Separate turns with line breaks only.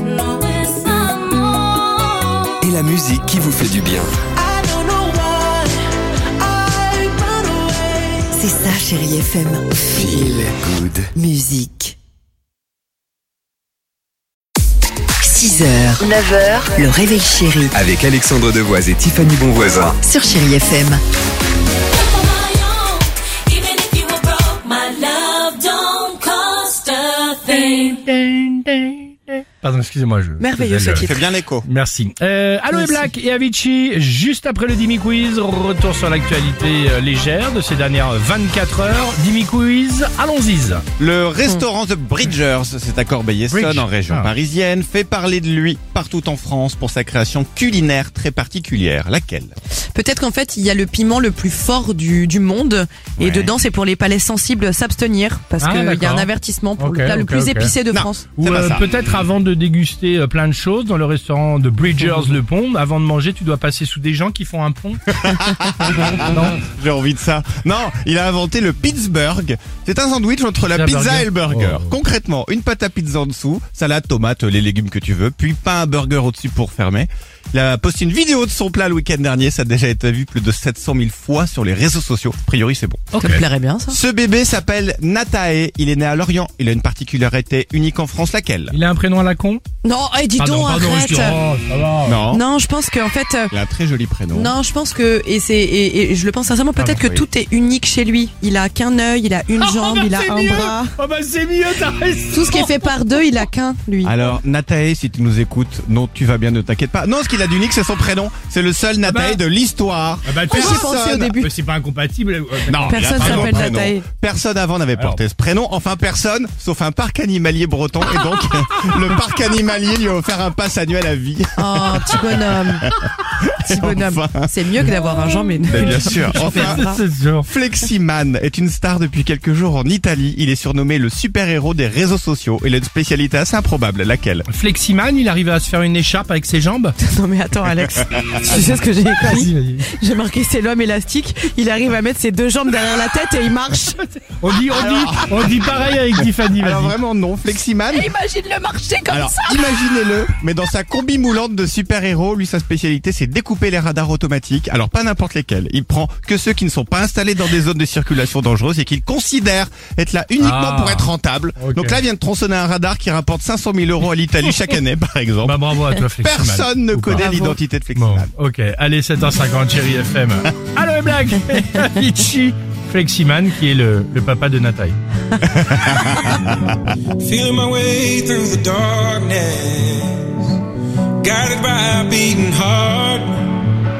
this I'm on.
Et la musique qui vous fait du bien.
c'est ça Chérie FM.
Feel good.
Musique. 6h, 9h, le réveil chéri
Avec Alexandre Devoise et Tiffany Bonvoisin.
sur Chérie FM.
Good for my own. Even if you were broke, my love don't cost a thing.
Pardon, excusez-moi. Je...
Merveilleux ce
faisais le-
titre.
Fais bien l'écho.
Merci. Euh, Allo et
Merci.
Black et Avicii, juste après le Dimi Quiz, retour sur l'actualité euh, légère de ces dernières 24 heures. Dimi Quiz, allons-y.
Le restaurant The Bridgers, c'est à
Bridge.
Corbeil-Essonne en région
Ah.
parisienne, fait parler de lui partout en France pour sa création culinaire très particulière. Laquelle
Peut-être qu'en fait, il y a le piment le plus fort du, du monde. Et
Ouais.
dedans, c'est pour les palais sensibles s'abstenir. Parce
Ah,
qu'il y a un
d'accord.
avertissement pour
Ok,
le plat le
ok,
plus
ok.
épicé de
Non.
France.
Ou
C'est pas
euh,
ça.
peut-être avant de déguster euh, plein de choses dans le restaurant de Bridgers le Pont, avant de manger, tu dois passer sous des gens qui font un pont. non.
J'ai envie de ça. Non, il a inventé le Pittsburgh. C'est un sandwich entre la
Pizza
pizza
burger.
et le burger.
Oh.
Concrètement, une pâte à pizza en dessous, salade, tomate, les légumes que tu veux, puis pas un burger au-dessus pour fermer. Il a posté une vidéo de son plat le week-end dernier. Ça a déjà été vu plus de 700 000 fois sur les réseaux sociaux. A priori, c'est bon.
Ça me plairait bien, ça.
Ce bébé s'appelle Natae. Il est né à Lorient. Il a une particularité unique en France. Laquelle
Il a un prénom à la con
Non, eh, dis donc, arrête.
excuse- oh, ça va.
Non.
Non, je pense qu'en fait, euh,
Il a un très joli prénom.
non, je pense que, et c'est, et, et je le pense sincèrement,
Ah,
peut-être que
oui. Ah,
tout est unique chez lui. Il a qu'un œil, il a une
Oh,
jambe,
bah,
il a
c'est
un
mieux.
bras.
Oh bah c'est mieux, t'as raison.
Tout ce qui est fait par deux, il a qu'un, lui.
Alors, Natae, si tu nous écoutes, non, tu vas bien, ne t'inquiète pas. Non, ce qu'il a d'unique, c'est son prénom. C'est le seul Natae
bah.
de l'histoire.
Ah bah,
J'y
personne-
pensais au début.
Mais c'est pas incompatible. euh,
Non, il
Personne
a pas
s'appelle
de prénom.
Natae.
Personne avant n'avait
Alors.
porté ce prénom. Enfin, personne, sauf un parc animalier breton. Et donc, le parc animalier lui a offert un pass annuel à vie.
Oh, petit bonhomme. Petit bonhomme.
Ah, Enfin.
C'est mieux que d'avoir un jambe et une-
Ben, bien sûr. Enfin,
C'est sûr.
Fleximan est une star depuis quelques jours en Italie. Il est surnommé le super-héros des réseaux sociaux. Il a une spécialité assez improbable. Laquelle
Fleximan, il arrive à se faire une écharpe avec ses jambes.
Non mais attends Alex, tu sais ce que j'ai écrit
vas-y.
J'ai marqué c'est l'homme élastique, il arrive à mettre ses deux jambes derrière la tête et il marche.
On dit, on dit, on dit pareil avec Tiffany.
Alors
Vas-y.
vraiment non, Fleximan.
Imagine le marcher comme
Alors imaginez-le, mais dans sa combi moulante de super-héros, lui sa spécialité c'est découper les radars automatiques. Alors pas n'importe lesquels. Il prend que ceux qui ne sont pas installés dans des zones de circulation dangereuses et qu'il considère être là uniquement
Ah.
pour être rentable.
Ok.
Donc là vient de tronçonner un radar qui rapporte 500 000 euros à l'Italie chaque année par exemple.
Bah bravo à toi Fleximan.
Personne ne
Ou pas.
connaît
Bravo.
l'identité de
Bon,
Fleximan.
ok. Allez, 7h50, chérie FM. Allô, les blagues Et Avicii, Fleximan, qui est le, le papa de Nathalie.
Feeling my way through the darkness, guided by a beating heart.